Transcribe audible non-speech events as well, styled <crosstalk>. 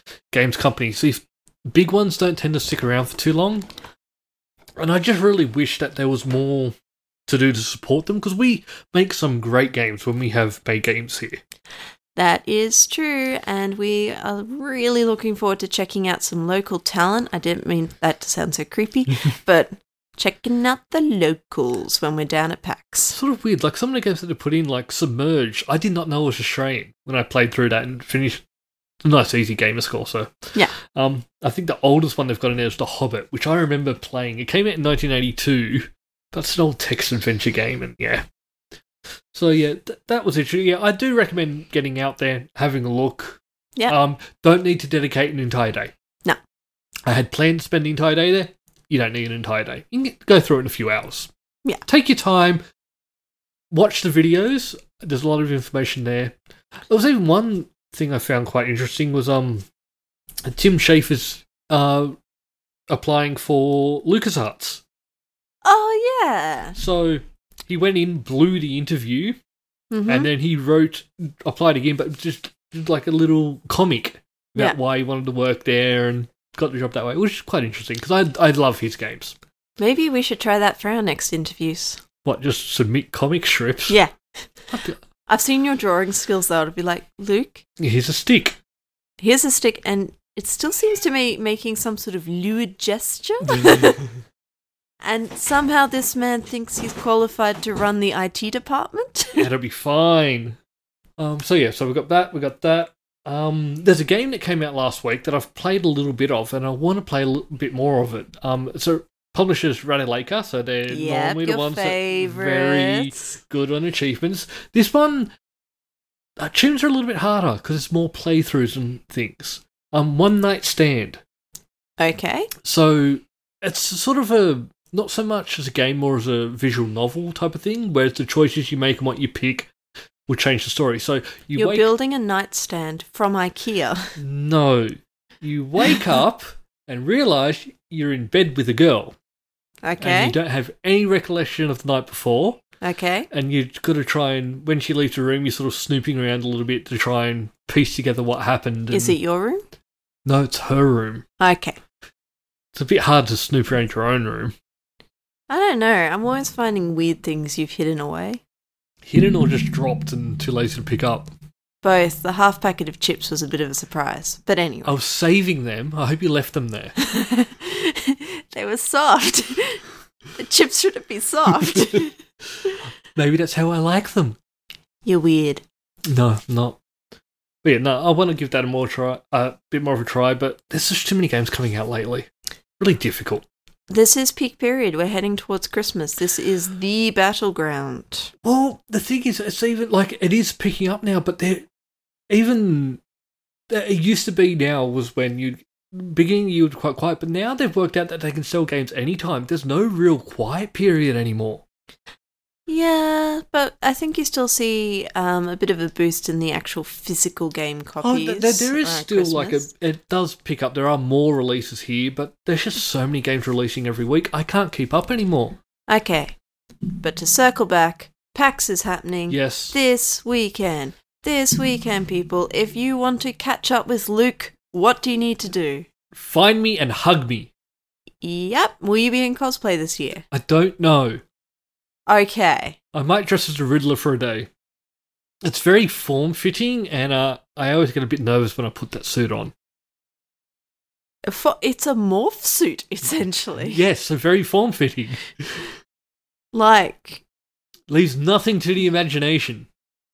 games companies. These big ones don't tend to stick around for too long, and I just really wish that there was more to do to support them because we make some great games when we have big games here. That is true, and we are really looking forward to checking out some local talent. I didn't mean that to sound so creepy, but checking out the locals when we're down at PAX. sort of weird. Like some of the games that they put in, like Submerge, I did not know was Australian when I played through that and finished. It's a nice, easy gamer score. So Yeah. um, I think the oldest one they've got in there is The Hobbit, which I remember playing. It came out in 1982. That's an old text adventure game, and yeah. So yeah, th- that was it. Yeah, I do recommend getting out there, having a look. Yeah. Um, don't need to dedicate an entire day. No. I had planned to spend the entire day there. You don't need an entire day. You can get- go through it in a few hours. Yeah. Take your time. Watch the videos. There's a lot of information there. There was even one thing I found quite interesting was um Tim Schafer's uh applying for LucasArts. Oh, yeah. So he went in, blew the interview, hmm and then he wrote applied again, but just did like a little comic about Yeah. why he wanted to work there and got the job that way, which is quite interesting because I I love his games. Maybe we should try that for our next interviews. What, just submit comic strips? Yeah. What the- I've seen your drawing skills though. It'll be like, Luke, Here's a stick. here's a stick, and it still seems to me making some sort of lewd <laughs> gesture. and somehow this man thinks he's qualified to run the IT department. That'll be fine. Um, so yeah, so we got that, we got that. Um, there's a game that came out last week that I've played a little bit of, and I want to play a little bit more of it. Um, so publishers Rally Laker, so they're yep, normally the your ones that favorites. very good on achievements. This one, uh, tunes are a little bit harder because it's more playthroughs and things. Um, One Night Stand. Okay. So it's sort of a not so much as a game, more as a visual novel type of thing, whereas the choices you make and what you pick will change the story. So you You are wake building a nightstand from IKEA. no, you <laughs> wake up and realize you're in bed with a girl, and Okay. you don't have any recollection of the night before, Okay. and you've got to try and when she leaves the room, you're sort of snooping around a little bit to try and piece together what happened. And, Is it your room? No, it's her room. Okay. It's a bit hard to snoop around your own room. I don't know. I'm always finding weird things you've hidden away. Hidden or Mm. just dropped and too lazy to pick up. Both the half packet of chips was a bit of a surprise, but I anyway, was saving them. I hope you left them there. <laughs> they were soft. <laughs> the chips shouldn't be soft. <laughs> Maybe that's how I like them. You're weird. No, not. But yeah, no, I want to give that a more try, a bit more of a try. But there's just too many games coming out lately. Really difficult. This is peak period. We're heading towards Christmas. This is the battleground. Well, the thing is, it's even like it is picking up now, but they're even that it used to be now was when you beginning you were quite quiet, but now they've worked out that they can sell games anytime. There's no real quiet period anymore. Yeah, but I think you still see um, a bit of a boost in the actual physical game copies. Oh, th- th- there is around still like a. Christmas. It does pick up. There are more releases here, but there's just so many games releasing every week. I can't keep up anymore. Okay, but to circle back, PAX is happening. Yes. this weekend. This weekend, people, if you want to catch up with Luke, what do you need to do? Find me and hug me. Yep, will you be in cosplay this year? I don't know. Okay. I might dress as a Riddler for a day. It's very form fitting, and uh, I always get a bit nervous when I put that suit on. For, it's a morph suit, <laughs> essentially. Yes, so very form fitting. Like, Leaves nothing to the imagination.